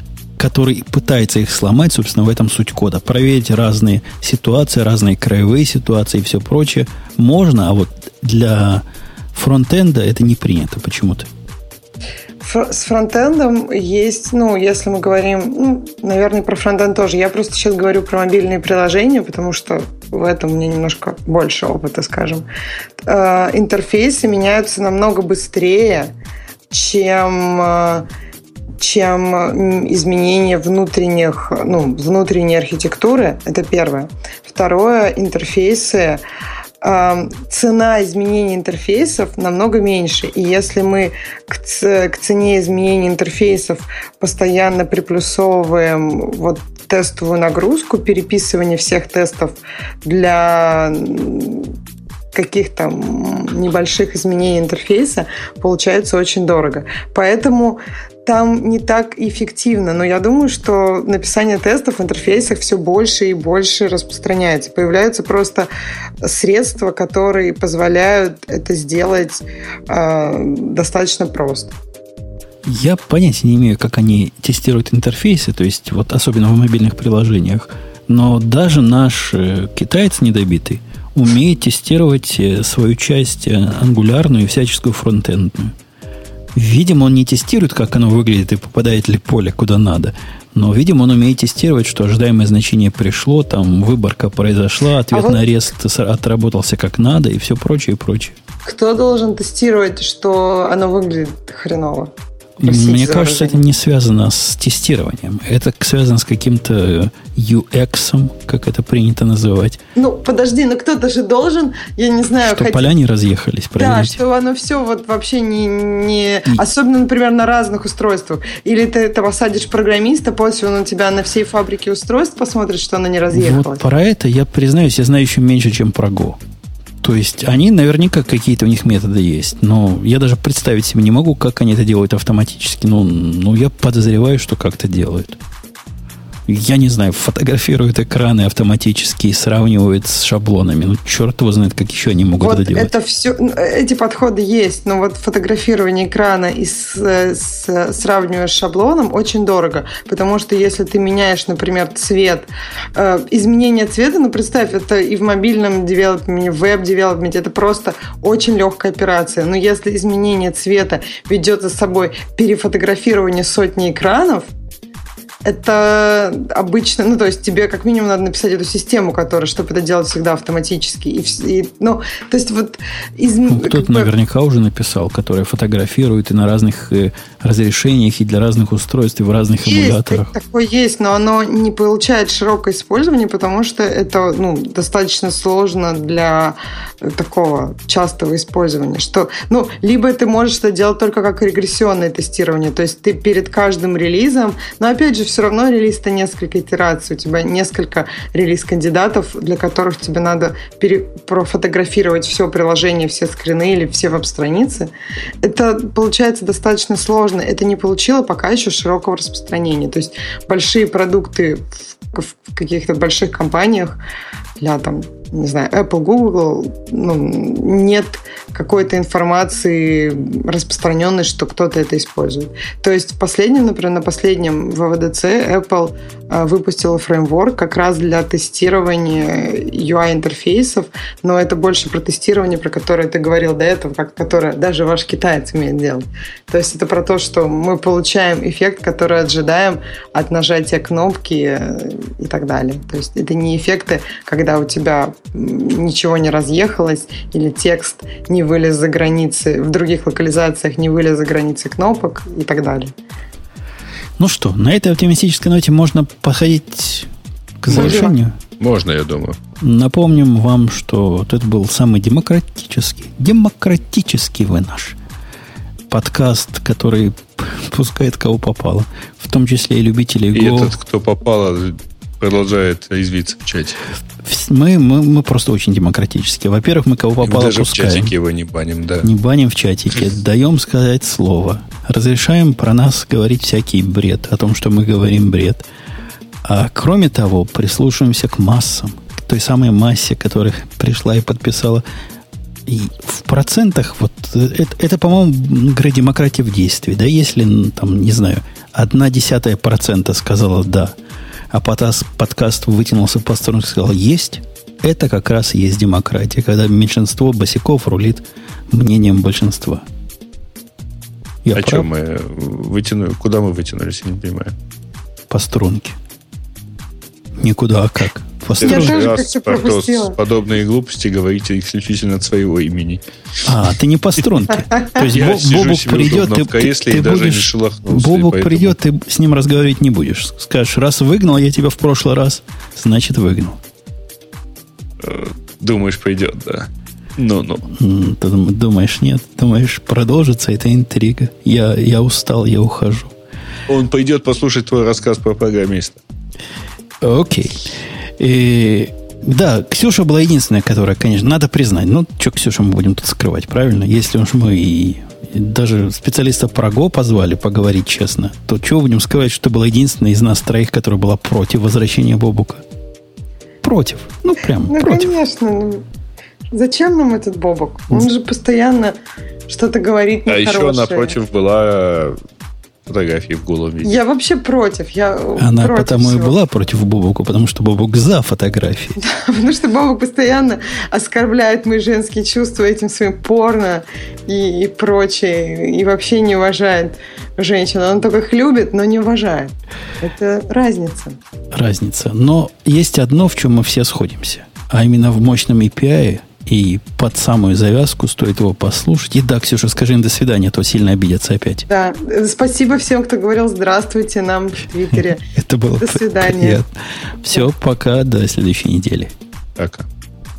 который пытается их сломать, собственно, в этом суть кода. Проверить разные ситуации, разные краевые ситуации и все прочее можно, а вот для фронтенда это не принято почему-то. С фронтендом есть, ну, если мы говорим, ну, наверное, про фронтенд тоже. Я просто сейчас говорю про мобильные приложения, потому что в этом у меня немножко больше опыта, скажем. Э, интерфейсы меняются намного быстрее, чем э, чем изменение внутренних, ну, внутренней архитектуры. Это первое. Второе, интерфейсы цена изменения интерфейсов намного меньше. И если мы к, цене изменения интерфейсов постоянно приплюсовываем вот тестовую нагрузку, переписывание всех тестов для каких-то небольших изменений интерфейса, получается очень дорого. Поэтому там не так эффективно, но я думаю, что написание тестов в интерфейсах все больше и больше распространяется. Появляются просто средства, которые позволяют это сделать э, достаточно просто. Я понятия не имею, как они тестируют интерфейсы, то есть вот особенно в мобильных приложениях. Но даже наш э, китаец недобитый умеет тестировать э, свою часть э, ангулярную и всяческую фронтендную. Видимо, он не тестирует, как оно выглядит и попадает ли поле куда надо. Но, видимо, он умеет тестировать, что ожидаемое значение пришло, там выборка произошла, ответ а вот... арест отработался как надо и все прочее и прочее. Кто должен тестировать, что оно выглядит хреново? Мне кажется, это не связано с тестированием. Это связано с каким-то UX, как это принято называть. Ну, подожди, но кто-то же должен, я не знаю... Что хоть... поля не разъехались, Да, что оно все вот вообще не... не... И... Особенно, например, на разных устройствах. Или ты, ты посадишь программиста, после он у тебя на всей фабрике устройств посмотрит, что оно не разъехалось. Вот про это я признаюсь, я знаю еще меньше, чем про Go. То есть они наверняка какие-то у них методы есть, но я даже представить себе не могу, как они это делают автоматически. Ну, ну я подозреваю, что как-то делают я не знаю, фотографируют экраны автоматически и сравнивают с шаблонами. Ну, черт его знает, как еще они могут вот это делать. Это все, ну, эти подходы есть, но вот фотографирование экрана и с, с, сравнивая с шаблоном очень дорого, потому что если ты меняешь, например, цвет, э, изменение цвета, ну, представь, это и в мобильном девелопменте, в веб-девелопменте, это просто очень легкая операция. Но если изменение цвета ведет за собой перефотографирование сотни экранов, это обычно, ну, то есть тебе как минимум надо написать эту систему, которая, чтобы это делать всегда автоматически. И, и, ну, то есть вот... Из, ну, кто-то бы... наверняка уже написал, который фотографирует и на разных э, разрешениях, и для разных устройств, и в разных есть, эмуляторах. Такое есть, но оно не получает широкое использование, потому что это ну, достаточно сложно для такого частого использования. Что, ну, либо ты можешь это делать только как регрессионное тестирование, то есть ты перед каждым релизом, но опять же, все равно релиз это несколько итераций, у тебя несколько релиз-кандидатов, для которых тебе надо пере- профотографировать все приложение, все скрины или все веб-страницы. Это получается достаточно сложно. Это не получило пока еще широкого распространения. То есть большие продукты в, в каких-то больших компаниях для там не знаю, Apple, Google, ну, нет какой-то информации распространенной, что кто-то это использует. То есть в последнем, например, на последнем ВВДЦ Apple а, выпустила фреймворк как раз для тестирования UI-интерфейсов, но это больше про тестирование, про которое ты говорил до этого, как, которое даже ваш китаец умеет делать. То есть это про то, что мы получаем эффект, который ожидаем от нажатия кнопки э, и так далее. То есть это не эффекты, когда у тебя ничего не разъехалось, или текст не вылез за границы, в других локализациях не вылез за границы кнопок и так далее. Ну что, на этой оптимистической ноте можно подходить к завершению? Можно, я думаю. Напомним вам, что вот это был самый демократический, демократический вы наш подкаст, который пускает кого попало, в том числе и любителей И Go. этот, кто попало, продолжает извиться в чате. Мы, мы, мы просто очень демократические. Во-первых, мы кого попало Даже пускаем. в чатике его не баним, да. Не баним в чатике. Даем сказать слово. Разрешаем про нас говорить всякий бред, о том, что мы говорим бред. А кроме того, прислушиваемся к массам, к той самой массе, которая пришла и подписала. И в процентах, вот это, это по-моему, игра демократии в действии. Да, если, там, не знаю, одна десятая процента сказала «да», а подкаст, подкаст вытянулся по сторону и сказал «есть», это как раз и есть демократия, когда меньшинство босиков рулит мнением большинства. Я а прав? что мы вытянули? Куда мы вытянулись, я не понимаю. По струнке. Никуда, а как? Струнке. Я тоже раз про подобные глупости говорите исключительно от своего имени. А, ты не по струнке. То есть Бобук придет, ты, ты будешь... Бобук придет, ты с ним разговаривать не будешь. Скажешь, раз выгнал я тебя в прошлый раз, значит выгнал. Э, Думаешь, пойдет, да? Ну-ну. Ты думаешь, нет? Думаешь, продолжится эта интрига? Я, я устал, я ухожу. Он пойдет послушать твой рассказ про программиста. Окей. И, да, Ксюша была единственная, которая, конечно, надо признать. Ну, что Ксюша мы будем тут скрывать, правильно? Если уж мы и даже специалиста про Го позвали поговорить честно, то чего будем сказать, что была единственная из нас троих, которая была против возвращения Бобука? Против. Ну, прям ну, против. конечно. Ну, зачем нам этот Бобук? Он же постоянно что-то говорит А еще напротив была фотографии в голом виде. Я вообще против. Я Она против потому всего. и была против Бобука, потому что Бобук за фотографии. Потому что Бобук постоянно оскорбляет мои женские чувства этим своим порно и, и прочее. И вообще не уважает женщин. Он только их любит, но не уважает. Это разница. Разница. Но есть одно, в чем мы все сходимся. А именно в мощном API и под самую завязку стоит его послушать. И да, Ксюша, скажи им до свидания, а то сильно обидятся опять. Да, спасибо всем, кто говорил здравствуйте нам в Твиттере. Это было До свидания. Все, пока, до следующей недели. Пока.